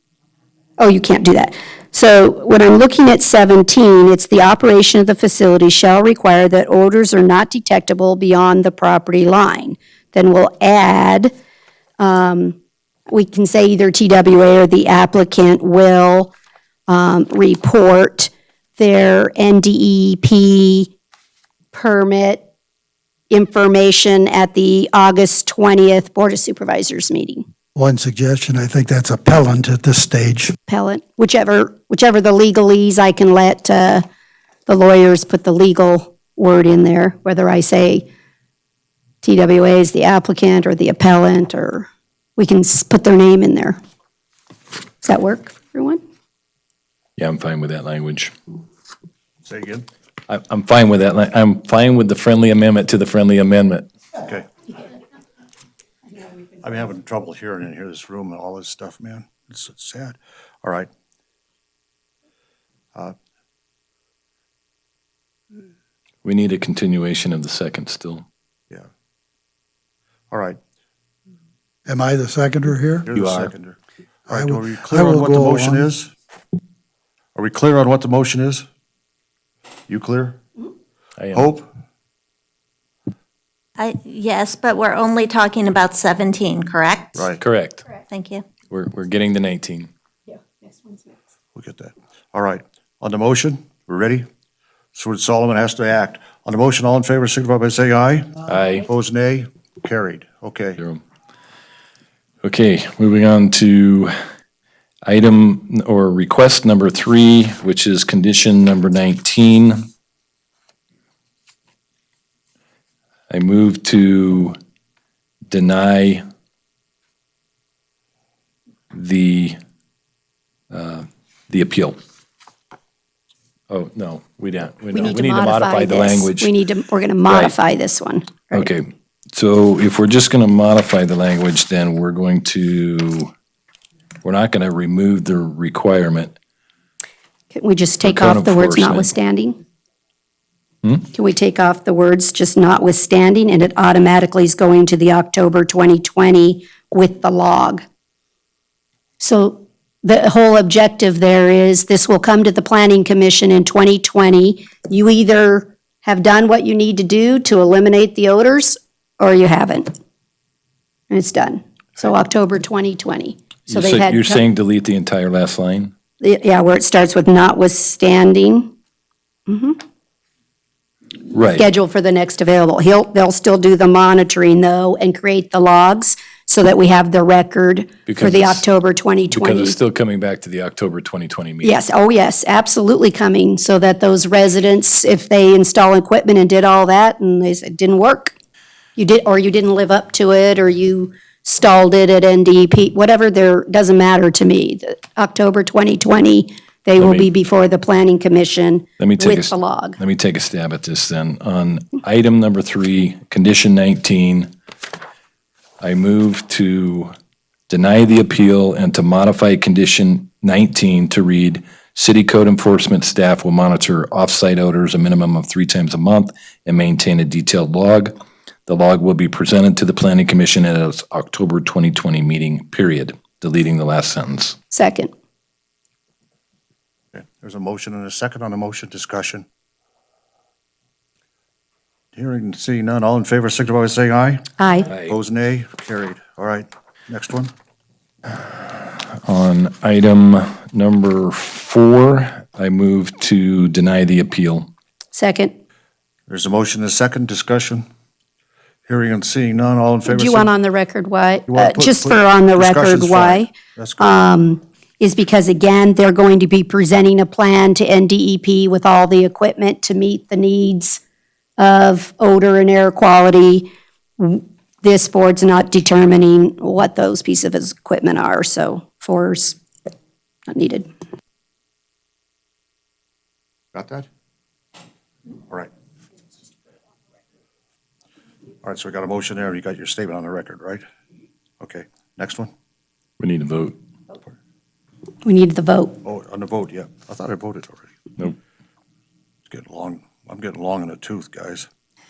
Oh, you can't do that. So when I'm looking at 17, it's the operation of the facility shall require that odors are not detectable beyond the property line. Then we'll add, um, we can say either TWA or the applicant will um, report their NDEP permit information at the August 20th Board of Supervisors meeting. One suggestion, I think that's appellant at this stage. Pellet, whichever, whichever the legalese, I can let uh, the lawyers put the legal word in there, whether I say TWA is the applicant or the appellant, or we can s- put their name in there. Does that work, for everyone? Yeah, I'm fine with that language. Say again? I- I'm fine with that. li- I'm fine with the friendly amendment to the friendly amendment. Okay. I'm having trouble hearing in here, this room and all this stuff, man. It's it's sad. All right. We need a continuation of the second still. Yeah. All right. Am I the seconder here? You're the You are. seconder. All I right, will- are we I clear on will what the go motion along. is? Are we clear on what the motion is? You clear? I am- Hope? I, yes, but we're only talking about 17, correct? Right, Correct. Thank you. We're, we're getting to 19. we'll get that. All right. On the motion, we're ready? Stuart Solomon has to act. On the motion, all in favor, signify by saying aye. Aye. Opposed, nay? Carried. Okay. Durham. Okay, moving on to item n- or request number three, which is condition number 19. I move to deny the, uh, the appeal. Oh, no, we don't. We don't. We need to modify the this. language. We need to, we're going to modify this one. right? Okay, so if we're just going to modify the language, then we're going to, we're not going to remove the requirement. Can we just take code off the words enforcement. Hmm? notwithstanding? Can we take off the words just notwithstanding, and it automatically is going to the October 2020 with the log? So the whole objective there is, this will come to the Planning Commission in 2020. You either have done what you need to do to eliminate the odors, or you haven't. And it's done. So October 2020. So You're they've say- had. you're co- saying delete the entire last line? Yeah, where it starts with notwithstanding. Right, schedule for the next available. He'll, they'll still do the monitoring though and create the logs so that we have the record for Because the it's- October because it's 2020. still coming back to the October 2020 meeting. Yes, oh yes, absolutely coming so that those residents, if they install equipment and did all that and they said, didn't work, you did, or you didn't live up to it, or you stalled it at NDEP, whatever there, doesn't matter to me. The October 2020, they will me- be before the planning commission Let me take a with s- the log. Let me take a stab at this then. On item number three, condition 19, I move to deny the appeal and to modify condition 19 to read, "City code enforcement staff will monitor off-site odors a minimum of three times a month and maintain a detailed log. The log will be presented to the planning commission at its October 2020 meeting," period, deleting the last sentence. Second. There's a motion and a second on the motion discussion. Hearing and seeing none, all in favor, signify by saying aye. Aye. Opposed, nay. Carried. All right, next one. On item number four, I move to deny the appeal. Second. There's a motion and a second discussion. Hearing and seeing none, all in favor. Do you want on the record why? You wanna uh, put- Just put- for on the record discussion's why, um, fine. That's good. is because again, they're going to be presenting a plan to NDEP with all the equipment to meet the needs of odor and air quality. This board's not determining what those pieces of his equipment are, so fours not needed. Got that? All right. All right, so we got a motion there, and you got your statement on the record, right? Okay, next one. We need to vote. We need the vote. Oh, on the vote, yeah. I thought I voted already. Nope. It's getting long, I'm getting long in the tooth, guys.